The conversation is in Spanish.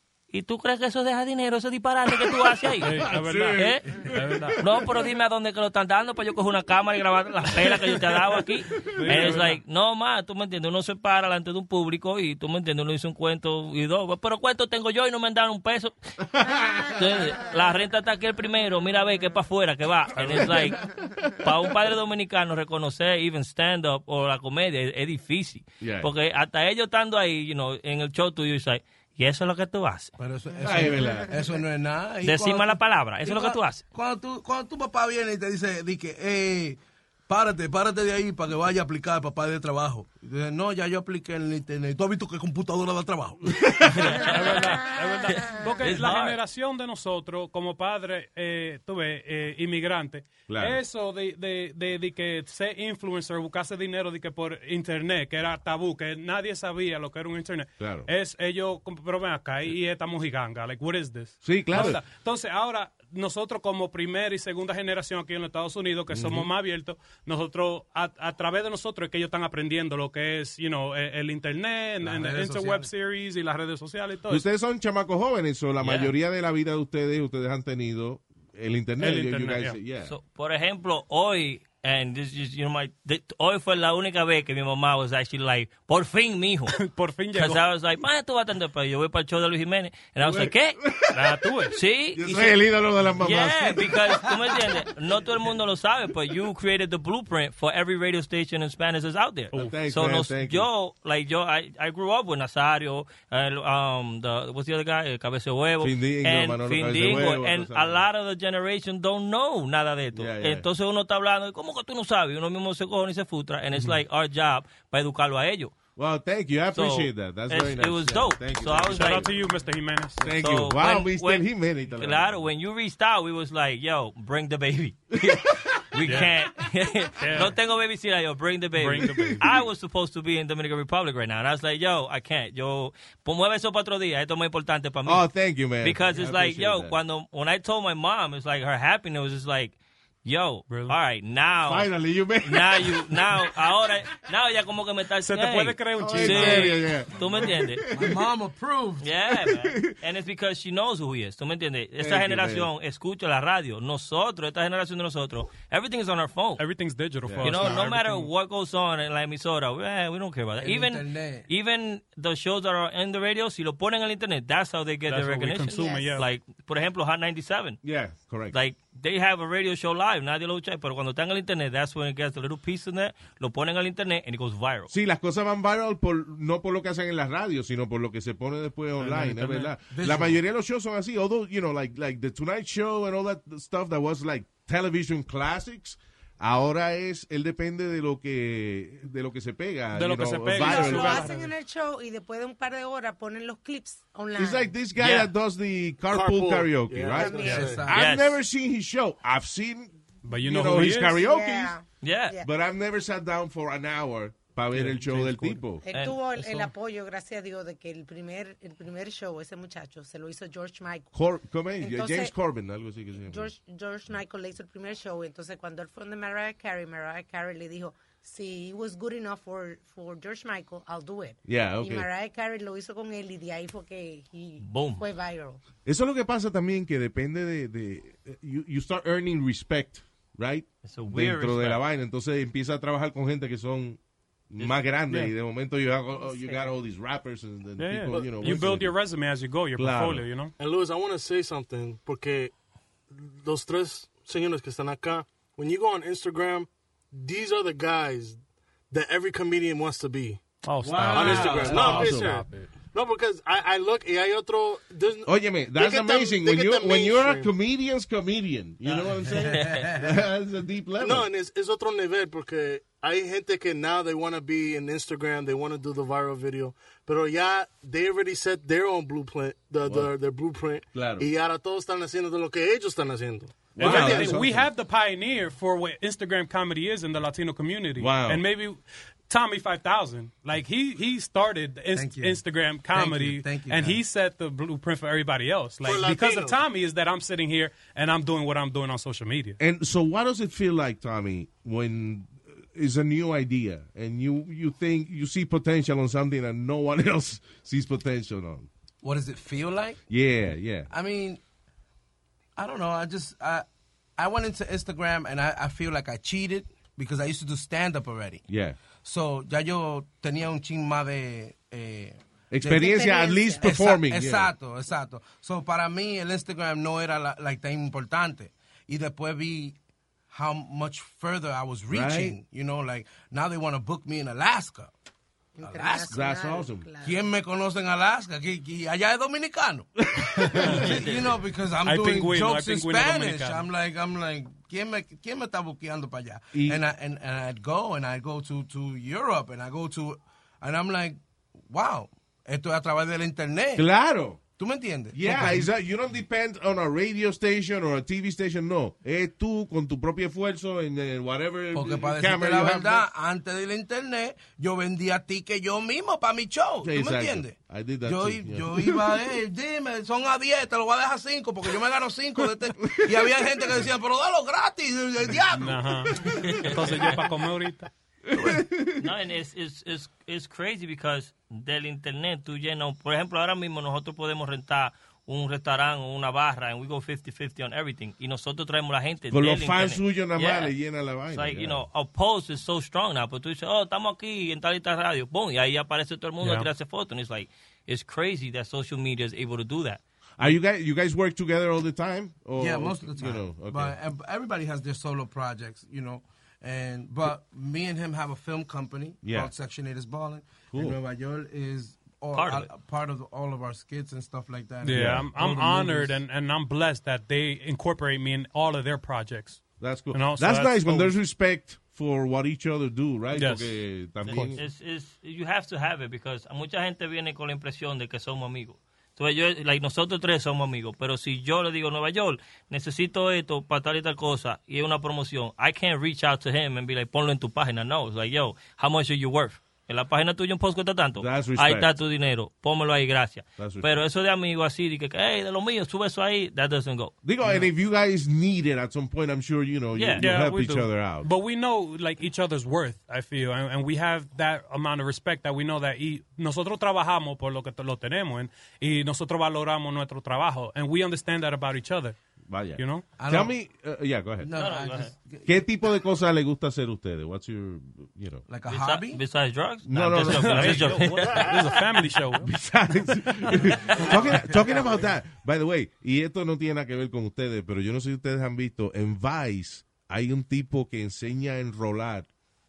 ¿Y tú crees que eso deja dinero, ese disparate que tú haces ahí? Sí, es verdad. ¿Eh? Es verdad. No, pero dime a dónde que lo están dando para yo coger una cámara y grabar las pelas que yo te he dado aquí. And it's like, no, más, tú me entiendes, uno se para delante de un público y tú me entiendes, uno dice un cuento y dos, pero cuento tengo yo y no me han dado un peso. Entonces, la renta está aquí el primero, mira, ve que es para afuera, que va. And it's like, para un padre dominicano reconocer even stand-up o la comedia es, es difícil. Yeah. Porque hasta ellos estando ahí, you know, en el show tuyo, it's like, y eso es lo que tú haces. Pero eso, eso, Ay, verdad. eso no es nada. Y Decir cuando mala tú- palabra, eso y es lo que cua- tú haces. Cuando, tú, cuando tu papá viene y te dice, di que, eh, párate, párate de ahí para que vaya a aplicar papá de trabajo. Y dice, no, ya yo apliqué en el internet. ¿Tú has visto que computadora da trabajo? Es verdad, es verdad. Porque It's la hard. generación de nosotros, como padres, eh, tú ves, eh, inmigrantes, Claro. eso de, de, de, de que ser influencer, buscarse dinero de que por internet, que era tabú, que nadie sabía lo que era un internet, Claro. es ellos, como, pero ven acá, y esta mojiganga, like, what is this? Sí, claro. Onda. Entonces, ahora, nosotros como primera y segunda generación aquí en los Estados Unidos, que somos más abiertos, nosotros, a, a través de nosotros es que ellos están aprendiendo lo que es, you know, eh, el internet, Las and the redes interweb sociales. series y las redes sociales y todo eso. Ustedes son chamacos jóvenes, o la Yeah. mayoría de la vida de ustedes, ustedes han tenido el internet. El You- you internet, guys- yeah. yeah. So, por ejemplo, hoy, and this is, you know, my, th- hoy fue la única vez que mi mamá was actually like, por fin, mijo. Por fin llegó. Because I was like, "Maje, tú vas a atender, pero yo voy para el show de Luis Jiménez. And I was like, ¿qué? Ah, tú ves. Sí. Yo y soy sí. el ídolo de las mamás. Yeah, because, tú me entiendes, no todo el mundo lo sabe, but you created the blueprint for every radio station in Spanish that's out there. Oh, thanks, so man, nos- thank you. yo, like yo, I, I grew up with Nazario, and, um, the, what's the other guy? El Cabeza de Huevo. Findingo, and Manolo Cabeza de Findingo, Huevo, and tú a sabes. lot of the generation don't know nada de esto. Yeah, yeah. Entonces uno está hablando, ¿cómo que tú no sabes? Uno mismo se coge y se frustra, and it's like our job para educarlo a ellos. Well, thank you. I So, appreciate that. That's it's- very nice. It was Yeah, dope. Thank you. So I was Shout like, out to you, Mr. Jiménez. Thank So, you. Wow, when- we still when- Jiménez. te lo Claro, digo. when you reached out, we was like, yo, bring the baby. we can't. no tengo babysitter, yo, bring the baby. Bring the baby. I was supposed to be in Dominican Republic right now, and I was like, yo, I can't. Yo, pues mueve eso para otro día. Esto es muy importante para mí. Oh, thank you, man. because it's I like, appreciate yo, that. cuando, when I told my mom, it's like her happiness was just like, yo, all right, now. Finally, you made Now you, now, ahora, now ya como que me está Se te hey. puede creer un Oh, chiste. en serio, yeah. ¿Tú me entiendes? My mom approved. Yeah, man. And it's because she knows who he is. ¿Tú me entiendes? Esta Thank you, generación escucha la radio. Nosotros, esta generación de nosotros, everything is on our phone. Everything's digital for you us know, now. no matter Everything- what goes on en la emisora, eh, we don't care about that. El Even, internet. even the shows that are in the radio, si lo ponen en el internet, that's how they get That's their what we recognition. consume, Yes. yeah. Like, por ejemplo, Hot 97. Yeah, correct. Like, they have a radio show live, nadie lo escucha, pero cuando está en el internet, that's when it gets a little piece in there, lo ponen al internet and it goes viral. Sí, las cosas van viral por, no por lo que hacen en las radios, sino por lo que se pone después online, es verdad. La mayoría de los shows son así, although, you know, like, like The Tonight Show and all that stuff that was like television classics, ahora es, él depende de lo que, de lo que se pega. De lo you que know, se pega. No, viral. lo Claro. hacen en el show y después de un par de horas ponen los clips online. It's like this guy Yeah. that does the Carpool. carpool, karaoke, Yeah. right? También. Yeah. Exacto. I've Yes. never seen his show. I've seen, But you know who he his is. karaoke, Yeah. Yeah. Yeah. but I've never sat down for an hour para ver el show del tipo. Él Eh, tuvo el, eso- el apoyo, gracias a Dios, de que el primer, el primer show, ese muchacho, se lo hizo George Michael. Cor ¿cómo es? Entonces- James Corbin, algo así que se llama. George, George Michael le hizo el primer show. Entonces, cuando él fue donde Mariah Carey, Mariah Carey le dijo, si it was good enough for, for George Michael, I'll do it. Yeah, okay. Y Mariah Carey lo hizo con él y de ahí fue que he Boom. fue viral. Eso es lo que pasa también, que depende de... de you, you start earning respect, right? It's a weird Dentro de la respect. vaina. Entonces empieza a trabajar con gente que son más grandes y de momento you, have, oh, you got all these rappers and then Yeah, yeah. people, you know... you what's build it? your resume as you go, your Claro. portfolio, you know. And Luis, I want to say something porque los tres señores que están acá, when you go on Instagram, these are the guys that every comedian wants to be Oh, stop. on Instagram. No, I'm awesome. serious. No, because I, I look, y hay otro. there's- They Óyeme, that's get them- amazing. they when, get you, them when you're a mainstream. comedian's comedian, you know what I'm saying? that's a deep level. No, and it's, it's otro nivel porque hay gente que now they want to be in Instagram, they want to do the viral video, pero ya they already set their own blueprint, the, their, their blueprint. Claro. Y ahora todos están haciendo de lo que ellos están haciendo. If Wow, anything, that's we awesome. have the pioneer for what Instagram comedy is in the Latino community. Wow. And maybe Tommy 5000. Like, he, he started the inst- Thank you. Instagram comedy, Thank you, and Tommy. he set the blueprint for everybody else. Like, For because of Latinos. Tommy is that I'm sitting here and I'm doing what I'm doing on social media. And so, what does it feel like, Tommy, when it's a new idea and you you think you see potential on something and no one else sees potential on? What does it feel like? Yeah, yeah. I mean, I don't know. I just I I went into Instagram and I, I feel like I cheated because I used to do stand up already. Yeah. So ya yo tenía un ching más de eh, Experiencia, at least Exa- performing. yeah. Exacto, exacto. So, para mí, el Instagram no era la, like, tan importante. Y después vi how much further I was reaching. Right. You know, like, now they want to book me in Alaska. Internacional, That's awesome. claro. ¿Quién me conoce en Alaska? ¿Qui- qui- allá es dominicano. you know, because I'm Hay doing pingüino, jokes hay in pingüino Spanish. dominicano. I'm like, I'm like, ¿quién me, quién me está buqueando para allá? Y- and, I, and, and I'd go, and I go to, to Europe, and I go to, and I'm like, wow, esto es a través del internet. Claro. ¿Tú me entiendes? Yeah, Porque- it's a- you don't depend on a radio station or a TV station, no. Es tú con tu propio esfuerzo en eh, whatever Porque eh, para decirte camera la you have. verdad, antes del internet, yo vendía tickets yo mismo para mi show. Sí, ¿Tú me exacto. entiendes? I did that yo, too, yeah. yo iba a él, dime, son a 10, te lo voy a dejar 5, porque yo me gano 5 de este. Y había gente que decía, pero dalo gratis, el, el diablo. Ajá. Entonces yo para comer ahorita. No, and it's, it's, it's, it's crazy because del internet tú llenas, por ejemplo, ahora mismo nosotros podemos rentar un restaurante o una barra and we go 50-50 on everything y nosotros traemos la gente Con del los fans internet. suyos nada más Yeah. le llena la vaina. It's like, you yeah. know, a post is so strong now, pero tú dices, oh, estamos aquí en tal y tal radio, boom, y ahí aparece todo el mundo Yeah. a tirarse fotos and it's like, it's crazy that social media is able to do that. Are you guys you guys work together all the time? Or, yeah, most of the You time. know, okay. But ev- everybody has their solo projects, you know. And but me and him have a film company Yeah. called Section Eight is Ballin. Cool. And Nueva York is all, Part of all- part of the- all of our skits and stuff like that. Yeah, I'm, I'm All the honored and, movies. and I'm blessed that they incorporate me in all of their projects. That's cool. You know, so that's, that's nice when cool. there's respect for what each other do, right? Yes. Porque también- It's, it's- you have to have it because mucha gente viene con la impresión de que somos amigos. Entonces, yo, like, nosotros tres somos amigos, pero si yo le digo, Nueva York, necesito esto para tal y tal cosa, y es una promoción, I can't reach out to him and be like, ponlo en tu página. No, it's like, yo, how much are you worth? En la página tuya un post cuesta tanto. That's ahí respect. está tu dinero, pómelo ahí, gracias. That's respect. Pero eso de amigo así, de que, hey, de lo mío, sube eso ahí, that doesn't go. Digo, and if you guys need it at some point, I'm sure you know you- Yeah. you, Yeah, help we each do. other out. But we know like each other's worth, I feel, and, and we have that amount of respect that we know that y nosotros trabajamos por lo que te- lo tenemos and, y nosotros valoramos nuestro trabajo and we understand that about each other. Vaya. You know? Ah. I Tell don't- me, uh, yeah, go ahead. No, no, I just, ¿Qué tipo de cosas le gusta hacer a ustedes? What's your, you know? like a Besi- hobby. Besides drugs? No, no, I'm no. just joking, I'm just joking. This is a family show. talking, talking about that, by the way, y esto no tiene nada que ver con ustedes, pero yo no sé si ustedes han visto, en Vice hay un tipo que enseña a enrolar.